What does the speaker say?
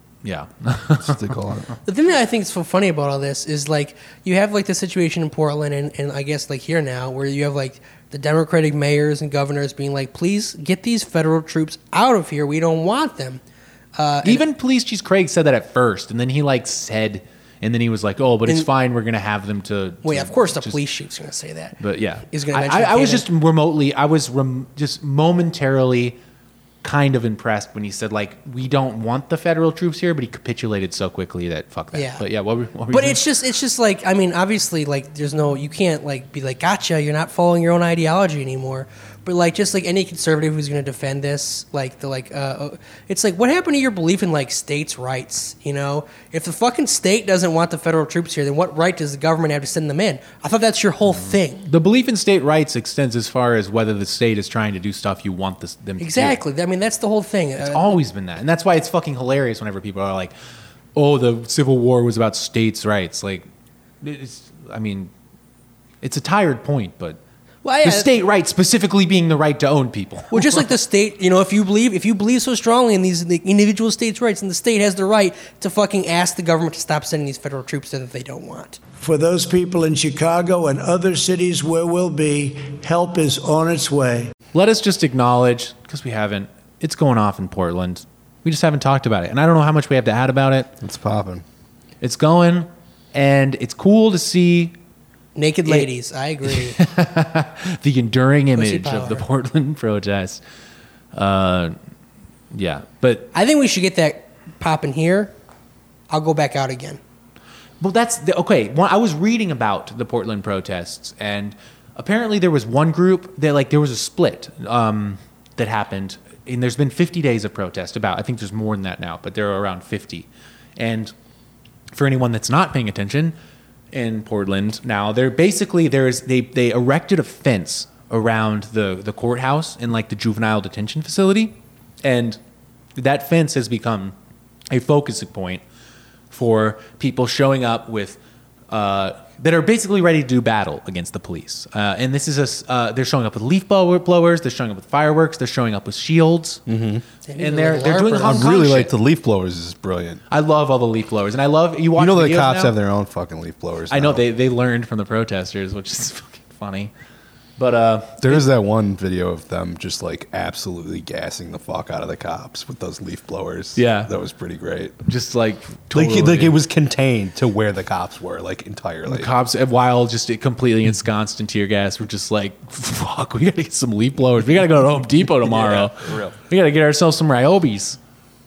yeah that's what they call it. The thing that I think is so funny about all this is like you have like the situation in Portland and, and I guess like here now where you have like the Democratic mayors and governors being like, please get these federal troops out of here. We don't want them. Even Police Chief Craig said that at first, and then he like said, and then he was like, "Oh, but it's And- fine. We're gonna have them to." Well, to yeah, of course the just- police chief's going to say that. But yeah, He's gonna I, I, mention I was Kanan. just remotely, I was rem- just momentarily kind of impressed when he said like, "We don't want the federal troops here," but he capitulated so quickly that fuck that. Yeah. But yeah, what were, what were But you it's just it's just like I mean obviously like there's no you can't like be like gotcha you're not following your own ideology anymore. But like just like any conservative who's going to defend this like the like uh, uh it's like what happened to your belief in like states' rights? You know if the fucking state doesn't want the federal troops here, then what right does the government have to send them in? I thought that's your whole Mm-hmm. thing. the belief in state rights extends as far as whether the state is trying to do stuff you want this, them to do. Exactly. I mean that's the whole thing. Uh, It's always been that, and that's why it's fucking hilarious whenever people are like, "Oh, the Civil War was about states' rights." Like, it's, I mean, it's a tired point, but Well, yeah. the state rights specifically being the right to own people. Well, just like the state, you know, if you believe if you believe so strongly in these the individual states' rights, and the state has the right to fucking ask the government to stop sending these federal troops in that they don't want. For those people in Chicago and other cities where we'll be, help is on its way. Let us just acknowledge, because we haven't, it's going off in Portland. We just haven't talked about it, and I don't know how much we have to add about it. It's popping. It's going, and it's cool to see Naked ladies, I agree. the enduring image power. of the Portland protest. Uh, yeah, but I think we should get that popping here. I'll go back out again. Well, that's the, okay. Well, I was reading about the Portland protests, and apparently there was one group that like there was a split um, that happened, and there's been 50 days of protest. About I think there's more than that now, but there are around 50. And for anyone that's not paying attention, in Portland now they're basically there's they they erected a fence around the the courthouse and like the juvenile detention facility, and that fence has become a focusing point for people showing up with uh, that are basically ready to do battle against the police. Uh, and this is a s- uh, they're showing up with leaf blower- blowers, they're showing up with fireworks, they're showing up with shields, Damn, and these are they're like they're doing LARPers. I'm Hong Kong Mm-hmm. really shit. like the leaf blowers is brilliant. I love all the leaf blowers, and I love you. Watch you know the videos cops now? have their own fucking leaf blowers. I know now. they they learned from the protesters, which is fucking funny. But uh, There is that one video of them just like absolutely gassing the fuck out of the cops with those leaf blowers. Yeah. that was pretty great. just like Like, totally, like it was contained to where the cops were, like entirely. the cops while just completely ensconced in tear gas. We're just like, fuck, we gotta get some leaf blowers. We gotta go to Home Depot tomorrow. for real. We gotta get ourselves some Ryobis,